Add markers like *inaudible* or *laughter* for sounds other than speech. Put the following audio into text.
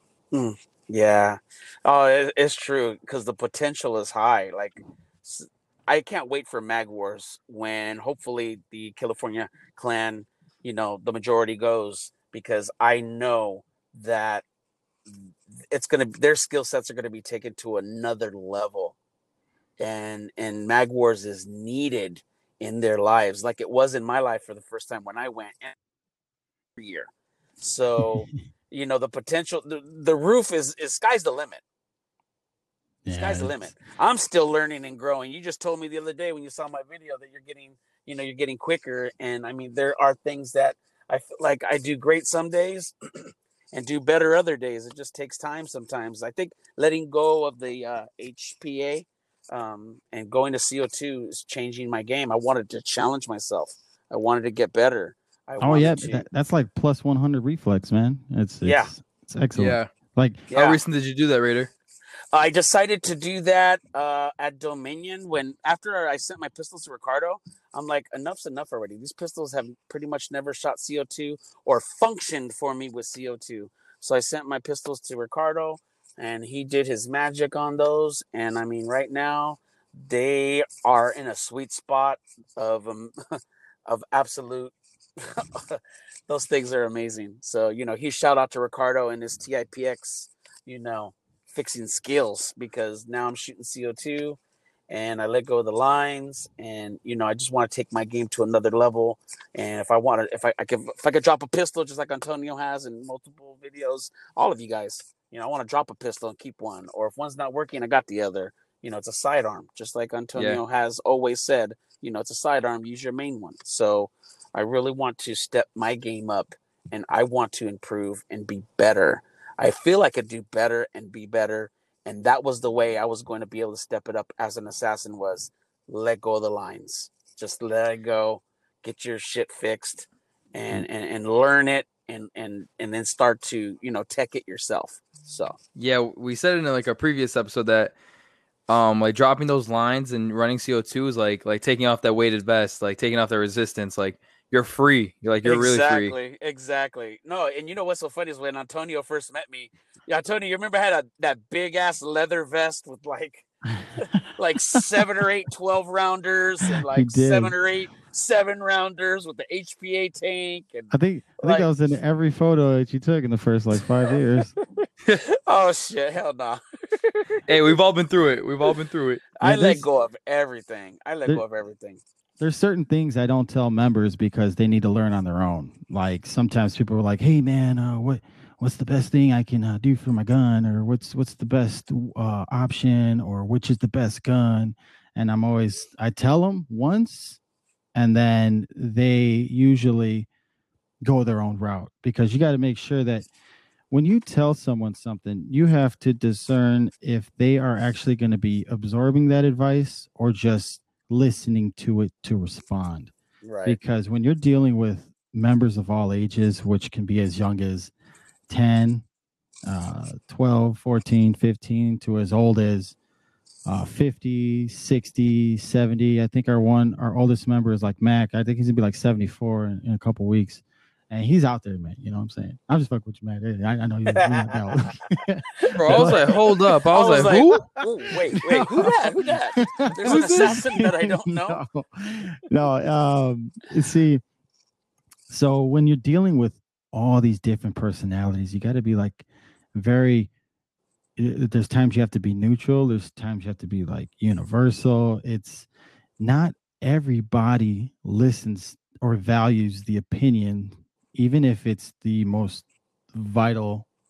Mm, yeah. Oh it, it's true because the potential is high like I can't wait for Mag Wars when hopefully the California clan, you know, the majority goes because I know that it's gonna their skill sets are gonna be taken to another level, and and Mag Wars is needed in their lives like it was in my life for the first time when I went every year. So *laughs* you know the potential the, the roof is is sky's the limit yeah, Sky's the limit. I'm still learning and growing. You just told me the other day when you saw my video that you're getting, you know, you're getting quicker. And I mean, there are things that I feel like I do great some days, *clears throat* and do better other days. It just takes time sometimes. I think letting go of the uh, HPA um, and going to CO2 is changing my game. I wanted to challenge myself. I wanted to get better. I oh yeah, that, that's like plus 100 reflex, man. It's, it's yeah, it's excellent. Yeah. Like Yeah. How recent did you do that, Raider? I decided to do that uh, at Dominion when after I sent my pistols to Ricardo. I'm like, enough's enough already. These pistols have pretty much never shot CO2 or functioned for me with CO2. So I sent my pistols to Ricardo, and he did his magic on those. And I mean, right now they are in a sweet spot of um, *laughs* of absolute. *laughs* those things are amazing. So you know, he shout out to Ricardo and his TIPX. You know, fixing skills because now I'm shooting CO2 and I let go of the lines and you know I just want to take my game to another level and if I want to if I, I could if I could drop a pistol just like Antonio has in multiple videos all of you guys you know I want to drop a pistol and keep one or if one's not working I got the other you know it's a sidearm just like Antonio has always said you know it's a sidearm use your main one so I really want to step my game up and I want to improve and be better I feel I could do better and be better. And that was the way I was going to be able to step it up as an assassin was let go of the lines. Just let it go, get your shit fixed mm. and and, and learn it and and and then start to, you know, tech it yourself. So Yeah, we said in like a previous episode that um like dropping those lines and running CO2 is like like taking off that weighted vest, like taking off the resistance, like you're free. You're like you're exactly, really free. exactly. Exactly. No, and you know what's so funny is when Antonio first met me. Yeah, Antonio, you remember I had a, that big ass leather vest with like *laughs* like seven or eight 12 rounders and like seven or eight seven rounders with the HPA tank and I think I think Like- I was in every photo that you took in the first like five years. *laughs* oh shit, hell no. *laughs* Hey, we've all been through it. We've all been through it. I Yeah, let go of everything. I let there- go of everything. There's certain things I don't tell members because they need to learn on their own. Like sometimes people are like, "Hey man, uh, what what's the best thing I can uh, do for my gun?" or "What's what's the best uh, option?" or "Which is the best gun?" And I'm always I tell them once, and then they usually go their own route because you got to make sure that when you tell someone something, you have to discern if they are actually going to be absorbing that advice or just listening to it to respond. Right. Because when you're dealing with members of all ages, which can be as young as 10, uh, 12, 14, 15, to as old as uh, 50, 60, 70. I think our one, our oldest member is like Mac. I think he's gonna be like 74 in, in a couple weeks. And he's out there, man. You know what I'm saying? I'm just fucking with you, man. I, I know you. you not know. *laughs* Bro, I was like, hold up. I was, like, who? "Ooh, wait, wait, who that? Who that? *laughs* There's an Who's assassin that I don't know. *laughs* no, no um, you see, so when you're dealing with all these different personalities, you got to be like very. Eh, there's times you have to be neutral. There's times you have to be like universal. It's not everybody listens or values the opinion, even if it's the most vital